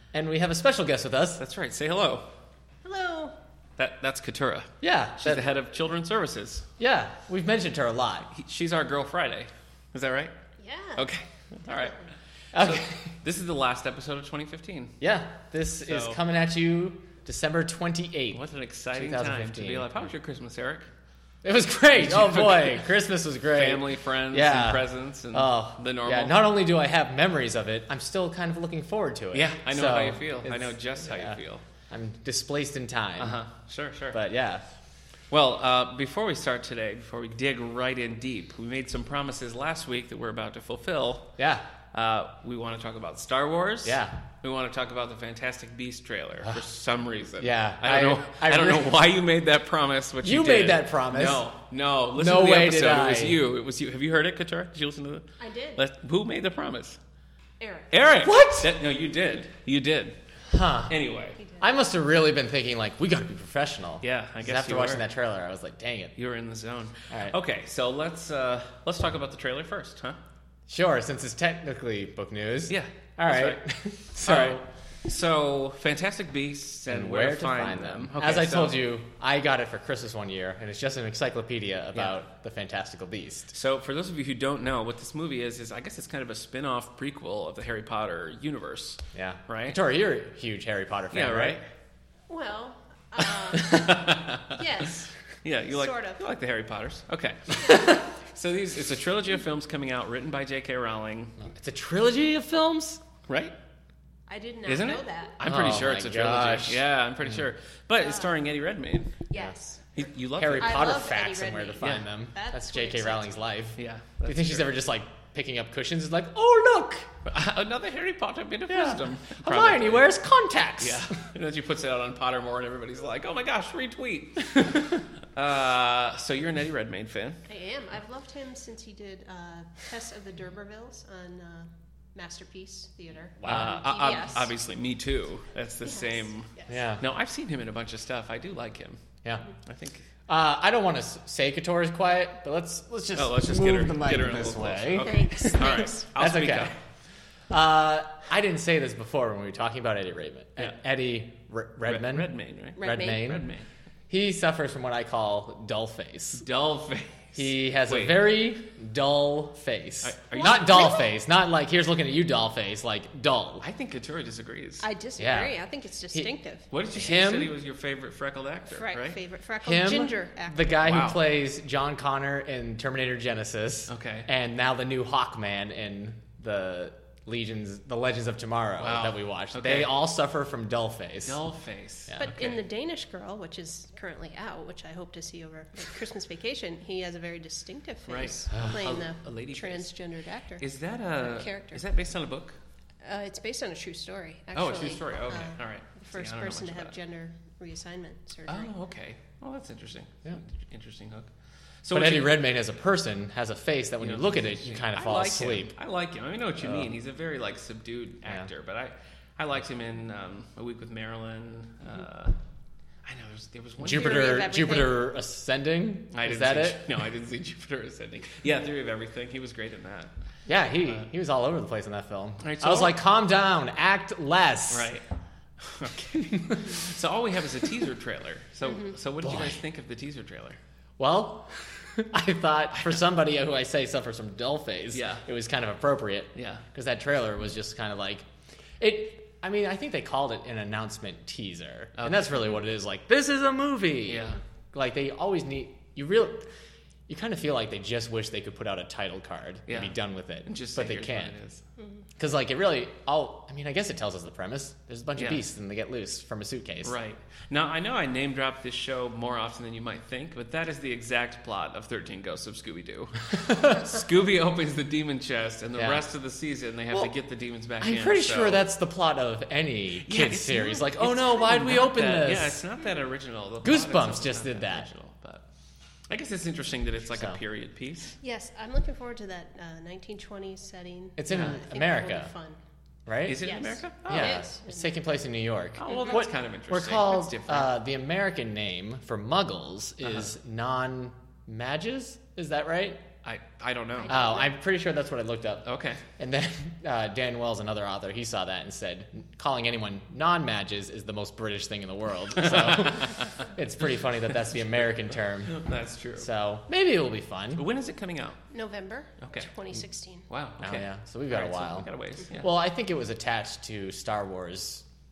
and we have a special guest with us. That's right. Say hello. Oh, Hello. That that's Katura. Yeah, She's that- the head of Children's Services. yeah. We've mentioned her a lot. He- She's our girl Friday. Is that right? Yeah. Okay. All right. Okay. This is the last episode of 2015. yeah, this is So- coming at you December 28th. What an exciting time to 2015. be alive. How was your Christmas, Eric? It was great. Oh boy, Christmas was great. Family, friends, Yeah. and presents, and Oh, the normal. Yeah, not only do I have memories of it, I'm still kind of looking forward to it. Yeah, I know So, how you feel. I it's- know just how yeah. you feel. I'm displaced in time. Uh huh. Sure, sure. But yeah, Well, uh, before we start today, before we dig right in deep, we made some promises last week that we're about to fulfill. yeah, Uh, we want to talk about Star Wars. Yeah. We want to talk about the Fantastic Beast trailer for some reason. Yeah, I don't know. I- I, I don't really- know why you made that promise. What you, You made did. that promise. No, no. Listen No to the way episode. did It was I. you. It was you. Have you heard it, Katar? Did you listen to the? I did. Let- who made the promise? Eric. Eric. What? That- no, you did. You did. huh? Anyway, I must have really been thinking like, we got to be professional. Yeah, I 'Cause guess after you watching were. that trailer, I was like, dang it. you were in the zone. All right. Okay, so let's uh, let's talk about the trailer first, huh? Sure, since it's technically book news. Yeah. All that's right. so, All right. So, Fantastic Beasts and, where, to find, them. Okay, As I so- told you, I got it for Christmas one year, and it's just an encyclopedia about the Fantastical Beast. So, for those of you who don't know, what this movie is is I guess it's kind of a spin-off prequel of the Harry Potter universe. Yeah. Right? Tori, you're a huge Harry Potter fan, Yeah, right. right? Well, uh, yes. Yeah, you like Sort of. you like the Harry Potters. Okay. so these it's a trilogy of films coming out written by J.K. Rowling, It's a trilogy of films? right? I did not Isn't know it? that. Oh. I'm pretty Oh sure my it's a gosh. trilogy. Yeah, I'm pretty sure. But it's starring Eddie Redmayne. Yes. You, you love Harry it. I Potter love Eddie facts and where to Redmayne. find Yeah. them. That's That's, what J.K. excites me. Rowling's life. Do Yeah. you that's think she's true. ever just like picking up cushions? It's like, oh look, another Harry Potter bit of yeah. wisdom? Hermione probably. wears contacts. Yeah. And then she puts it out on Pottermore, and everybody's like, "Oh my gosh, retweet." uh, so you're an Eddie Redmayne fan. I am. I've loved him since he did uh, Test of the D'Urbervilles on uh, Masterpiece Theater. Uh, on ob- PBS. obviously, me too. That's the Yes. same. Yes. Yeah. No, I've seen him in a bunch of stuff. I do like him. Yeah. I think. Uh, I don't want to say Katora's quiet, but let's let's just Oh, let's just move get the her, mic get her in a this little way. closer. Okay. Thanks. All right. Thanks. I'll That's speak okay. up. Uh, I didn't say this before when we were talking about Eddie Redmayne. Yeah. Eddie R- Redman. Red, Redmayne, right? Red- Redmayne. Redmayne. He suffers from what I call dull face. Dull face. He has a Wait. very dull face. Are- are you- not dull face. Not like here's looking at you, dull face. Like dull. I think Katura disagrees. I disagree. Yeah. I think it's distinctive. what did you say? You Him? said he was your favorite freckled actor, Freck, right? favorite freckle Him, ginger actor. the guy Wow. who plays John Connor in Terminator Genesis. Okay. And now the new Hawkman in the Legions, the Legends of Tomorrow Wow. that we watched. Okay. They all suffer from dull face. Dull face. Yeah. But in Okay. The Danish Girl, which is currently out, which I hope to see over like, Christmas vacation, he has a very distinctive face Right. playing A- the a lady face. transgendered actor. Is that a Character. Is that based on a book? uh, it's based on a true story, actually. Oh, a true story. Okay, Uh, all right. The See, first I don't know person to much have about it. gender reassignment surgery. Oh, okay. Well, that's interesting. Yeah. Interesting hook. So but what Eddie you- Redmayne as a person has a face that when you, know, look at it's it, you interesting. kind of I fall like asleep. Uh, Him. I like him. I know what you mean. He's a very like subdued actor, but I, I liked him in um, A Week with Marilyn. Uh, I know there was, there was one. Theory of Jupiter, Everything. Jupiter ascending. I Is didn't that see, it? No, I didn't see Jupiter Ascending. Yeah, Theory of Everything. He was great in that. Yeah, he he was all over the place in that film. Uh, right, I so- was like, calm down, act less. Right. Okay. so all we have is a teaser trailer. So so what did you Boy. guys think of the teaser trailer? Well, I thought for somebody who I say suffers from dull phase, Yeah. it was kind of appropriate. Yeah. Because that trailer was just kind of like, it. I mean, I think they called it an announcement teaser, Okay. and that's really what it is. Like, this is a movie. Yeah. Like they always need you real. You kind of feel like they just wish they could put out a title card Yeah. and be done with it, And just but say they here's can't. What it is. Because like it really, all I mean, I guess it tells us the premise. There's a bunch Yeah. of beasts and they get loose from a suitcase. Right. Now, I know I name drop this show more often than you might think, but that is the exact plot of 13 Ghosts of Scooby Doo. Scooby opens the demon chest, and the Yeah. rest of the season, they have Well, to get the demons back I'm in. pretty so- sure that's the plot of any Yeah, kids it's series. not- like, oh it's no, kinda why'd we not open that- this? Yeah, it's not that original. The plot Goosebumps itself is just not did that. original, but I guess it's interesting that it's like a So. period piece. Yes, I'm looking forward to that uh, 1920s setting. It's in Uh, I think that will be America. fun. right? Is it in Yes. America? Oh, yeah, it is. it's taking place in New York. Oh, well, that's What- kind of interesting. We're It's called different. Uh-huh. uh, the American name for Muggles is non mages. Is that right? I, I don't know. Oh, I'm pretty sure that's what I looked up. okay. And then uh, Dan Wells, another author, he saw that and said, calling anyone non mages is the most British thing in the world. So it's pretty funny that that's the American term. That's true. So maybe it will be fun. When is it coming out? November Okay. 2016. Wow. Oh, Okay. yeah. So we've got a All right, while. we got a ways. Yeah. Well, I think it was attached to Star Wars